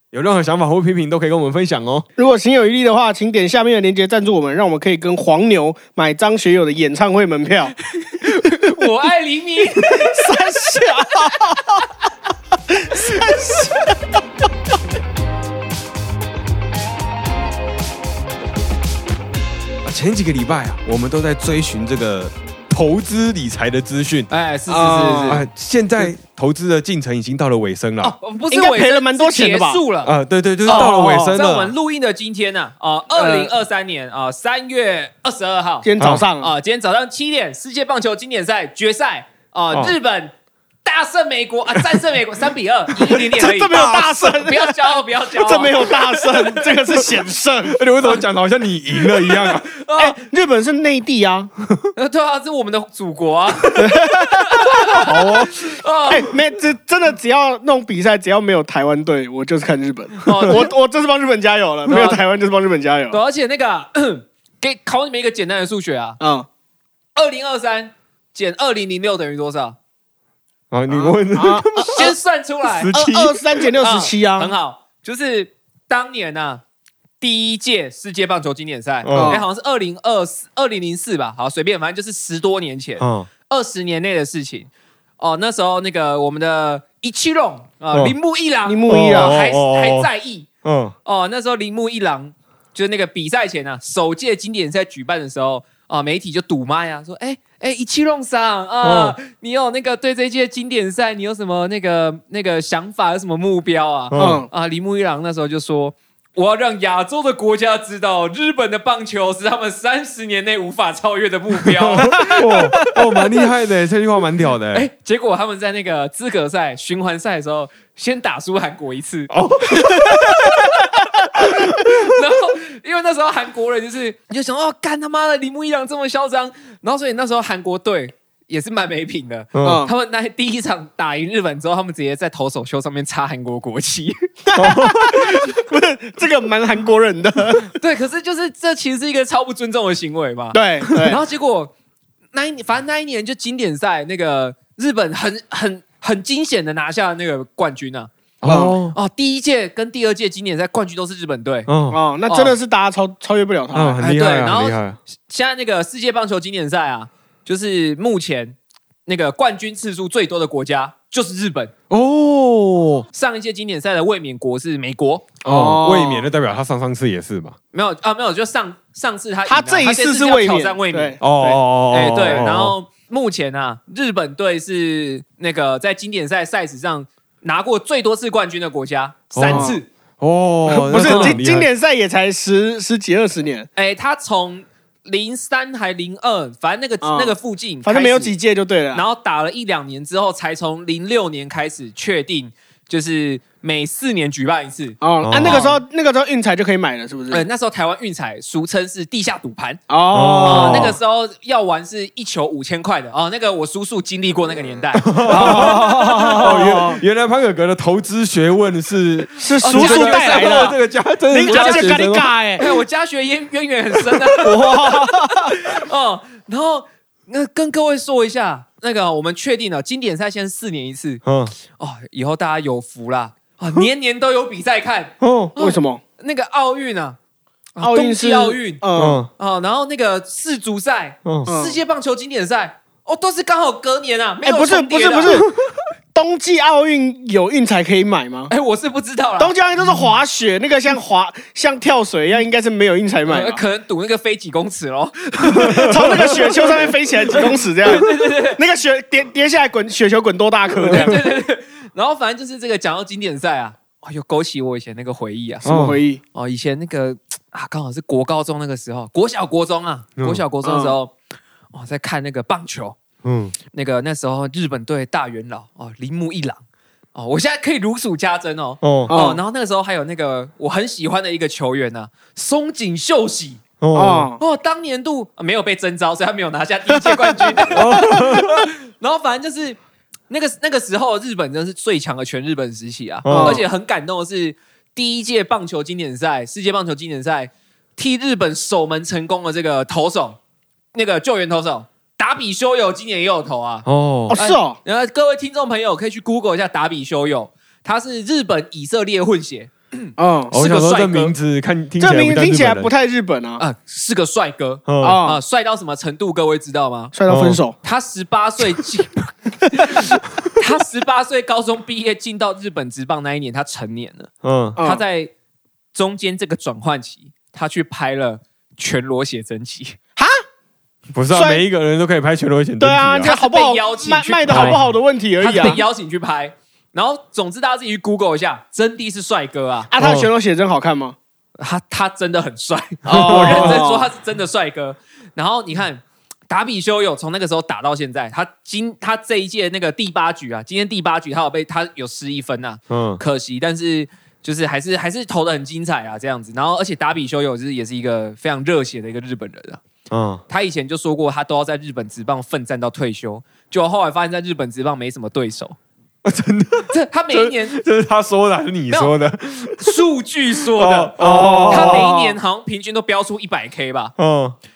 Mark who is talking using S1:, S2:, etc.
S1: 有任何想法或批评都可以跟我们分享哦。
S2: 如果心有余力的话，请点下面的链接赞助我们，让我们可以跟黄牛买张学友的演唱会门 票。
S3: 我爱黎明，
S2: 三小，
S1: 啊前几个礼拜啊，我们都在追寻这个投资理财的资讯。
S3: 哎，是是是是
S2: 啊
S1: 啊，现在投资的进程已经到了尾声了。
S3: 哦，不是
S2: 应该
S3: 尾声
S2: 赔了蛮多钱的吧
S3: 是结束了。哦
S1: 啊，对对，就是到了尾声
S3: 在我们
S1: 了。
S3: 录音的今天呢，啊，二零二三年啊三月二十二号
S2: 呃今天早上啊，
S3: 啊，今天早上七点，世界棒球经典赛决赛啊
S1: 哦，
S3: 日本大胜美国啊，战胜美国三比二，赢一点点而
S2: 这
S3: 已
S2: 哎这。没有大胜，
S3: 不要骄傲，不要骄傲，
S2: 这没有大胜， 这个是险胜。
S1: 而且为什么讲的好像你赢了一样啊？
S3: 哦
S2: 哎，日本是内地啊，
S3: 呃， 对啊，这是我们的祖国啊！
S1: 好哦，
S3: 哦
S2: 哎，没这真的只要那种比赛，只要没有台湾队，我就是看日 本。
S3: 哦，
S2: 我我这是帮日本加油了，没有台湾就是帮日本加油
S3: 对。而且那个 啊给考你们一个简单的数学啊，
S2: 嗯，
S3: 二零二三减二零零六等于多少？
S1: 啊，你问
S2: 啊，
S3: 先算出来，嗯
S1: 十七
S2: 二二三减六十七啊，
S3: 很好，就是当年啊。第一届世界棒球经典赛，哎、
S1: 哦
S3: 好像是二零二四、二零零四吧，好随便，反正就是十多年前，
S1: 啊，
S3: 二十、年内的事情。哦，那时候那个我们的一七龙啊，
S1: 哦
S3: 铃木一郎，
S2: 铃木一
S1: 郎
S3: 哦还
S1: 哦哦哦
S3: 还在意，
S1: 嗯，
S3: 哦，那时候铃木一郎就是那个比赛前啊，首届经典赛举办的时候啊，媒体就堵麦啊，说：“哎、哎，一七弄上啊，你有那个对这届经典赛，你有什么那个那个想法，有什么目标啊？”
S1: 嗯
S2: 嗯，
S3: 啊，铃木一郎那时候就说。我要让亚洲的国家知道，日本的棒球是他们三十年内无法超越的目标。
S1: 哦哦，蛮厉害的，这句话蛮屌的。
S3: 哎、结果他们在那个资格赛、循环赛的时候，先打输韩国一次。
S1: 哦
S3: 然后，因为那时候韩国人就是，你就想哦，干他妈的铃木一郎这么嚣张，然后所以那时候韩国队也是蛮没品的。
S1: 嗯
S2: 嗯
S3: 他们那第一场打赢日本之后，他们直接在投手袖上面插韩国国旗。
S2: 不是这个蛮韩国人的，
S3: 对，可是就是这其实是一个超不尊重的行为嘛。
S2: 对对
S3: 然，后结果那一年，反正那一年就经典赛那个日本很很很惊险的拿下那个冠军啊！
S1: 哦
S3: 哦，第一届跟第二届经典赛冠军都是日本队。
S1: 哦
S2: 哦，那真的是大家超超越不了
S1: 啊，
S2: 他。
S1: 很厉
S3: 哎
S1: 害
S3: 对然
S1: 啊，
S3: 后
S1: 很厉害啊。
S3: 现在那个世界棒球经典赛啊，就是目前那个冠军次数最多的国家就是日本。
S1: 哦
S3: 上一届经典赛的卫冕国是美国，
S1: 哦
S2: 哦，
S1: 卫冕就代表他上上次也是嘛。
S3: 没有啊，没有，就上上次他赢
S2: 他
S3: 了
S2: 这一
S3: 他
S2: 次
S3: 是
S2: 是
S3: 要
S2: 卫
S3: 挑
S2: 冕，
S3: 战卫冕
S2: 对。
S1: 哦哦哦，
S3: 哎，
S1: 哦
S3: 对，
S1: 哦
S3: 然后目前啊，日本队是那个在经典赛赛史上拿过最多次冠军的国家，三次。
S1: 哦，
S2: 不是
S1: 那真的很
S2: 经
S1: 厉害
S2: 经典赛也才十十几二十年，
S3: 哎，他从零三还零二，反正那个
S2: 嗯
S3: 那个附近，
S2: 反正没有几届就对了啊
S3: 然
S2: 啦。
S3: 后打了一两年之后，才从零六年开始确定，就是每四年举办一次。
S2: 哦，啊
S1: 哦，
S2: 那个时候那个时候运彩就可以买了，是不
S3: 呃，
S2: 是？
S3: 那时候台湾运彩俗称是地下赌盘
S1: 哦
S3: 哦
S2: 哦，
S3: 那个时候要玩是一球五千块的哦，那个我叔叔经历过那个年代，
S1: 哦，原原来潘可格的投资学问是
S2: 是叔叔带来
S1: 哦这
S2: 的。
S1: 个家真的
S2: 你
S1: 是
S2: 讲
S1: 家
S2: 这
S1: 学
S2: 咖喱
S1: 生
S2: 尬哎，
S3: 哎，我家学渊渊源很深的、啊 哦，然后那跟各位说一下，那个我们确定了，经典赛现在四年一次
S1: 嗯
S3: 哦，以后大家有福啦啊、年年都有比赛看，
S1: 哦
S2: 为什么？
S3: 那个奥运啊，啊
S2: 奥
S3: 冬
S2: 运
S3: 季
S2: 是
S3: 奥运
S2: 嗯，
S1: 嗯
S3: 啊，然后那个世足赛、
S1: 嗯
S2: 嗯
S3: 世界棒球经典赛，哦，都是刚好隔年啊，没
S2: 哎，
S3: 有
S2: 不是
S3: 重
S2: 不
S3: 叠
S2: 是
S3: 的
S2: 不是，， 冬季奥运有运彩可以买吗？
S3: 哎，我是不知道啦
S2: 冬。季奥运都是滑雪，那个像滑像跳水一样，应该是没有运彩买
S3: 呃
S2: 吧，
S3: 可能赌那个飞几公尺 咯。
S2: 从那个雪球上面飞起来几公尺这样，那个雪跌跌下来滚雪球滚多大颗这样，
S3: 然后反正就是这个讲到经典赛啊，哎呦，勾起我以前那个回忆啊。
S2: 什么回忆？
S3: 哦，以前那个啊，刚好是国高中那个时候，国小国中啊，
S1: 嗯
S3: 国小国中的时候，
S2: 嗯
S3: 哦，在看那个棒球，
S1: 嗯
S3: 那个那时候日本队大元老哦，铃木一郎哦，我现在可以如数家珍哦。
S1: 哦
S3: 哦
S2: 哦，
S3: 然后那个时候还有那个我很喜欢的一个球员呢、松井秀喜
S1: 哦
S2: 哦
S3: 哦，当年 度、啊没有被征召，所以他没有拿下第一届冠军。然后反正就是那个那个时候日本真是最强的全日本时期啊！
S4: 嗯
S3: 而且很感动的是，第一届棒球经典赛、世界棒球经典赛替日本守门成功的这个投手，那个救援投手达比修友今年也有投啊。
S1: 哦
S2: 哦，，是哦，
S3: 然后各位听众朋友可以去 Google 一下达比修友，他是日本以色列混血
S2: 嗯，
S1: 我
S3: 是个
S1: 想说
S3: 帅
S1: 这
S3: 哥
S1: 名字看听起
S2: 这
S1: 来
S2: 名字听起来
S1: 像日
S2: 不
S1: 本人
S2: 太日本啊
S3: 啊、是个帅哥
S1: 哦
S3: 啊、
S2: 啊，
S3: 帅到什么程度？各位知道吗？
S2: 帅到分手，
S3: 他十八岁 进，他十八岁高中毕业进到日本职棒那一年，他成年了。
S1: 嗯
S2: 嗯
S3: 他在中间这个转换期，他去拍了全裸写真集，
S1: 不是啊
S2: 帅
S1: 每一个人都可以拍全裸显
S2: 对啊，
S3: 他
S2: 这
S3: 是
S2: 好不好
S3: 被邀请
S2: 卖
S3: 去
S2: 卖的好不好的问题而
S3: 他
S2: 已
S3: 是
S2: 啊
S3: 被。邀请去拍。然后，总之大家自己去 Google 一下，真的是帅哥啊，
S2: 啊，他的全裸写真好看吗？
S3: 他他真的很帅，
S2: 哦
S3: 我认真说他是真的帅哥。然后你看。达比修有从那个时候打到现在，他今他这一届那个第八局啊，今天第八局他有被他有失一分啊，
S1: 嗯
S3: 可惜，但是就是还是还是投的很精彩啊，这样子。然后而且达比修友就是也是一个非常热血的一个日本人啊，
S1: 嗯，
S3: 他以前就说过他都要在日本职棒奋战到退休，结果后来发现在日本职棒没什么对手，真的，这他每一年
S1: 这是他说的还是你说的？
S3: 数据说的。
S1: 哦
S3: 他每一年好像平均都标出一百 K 吧。
S1: 嗯，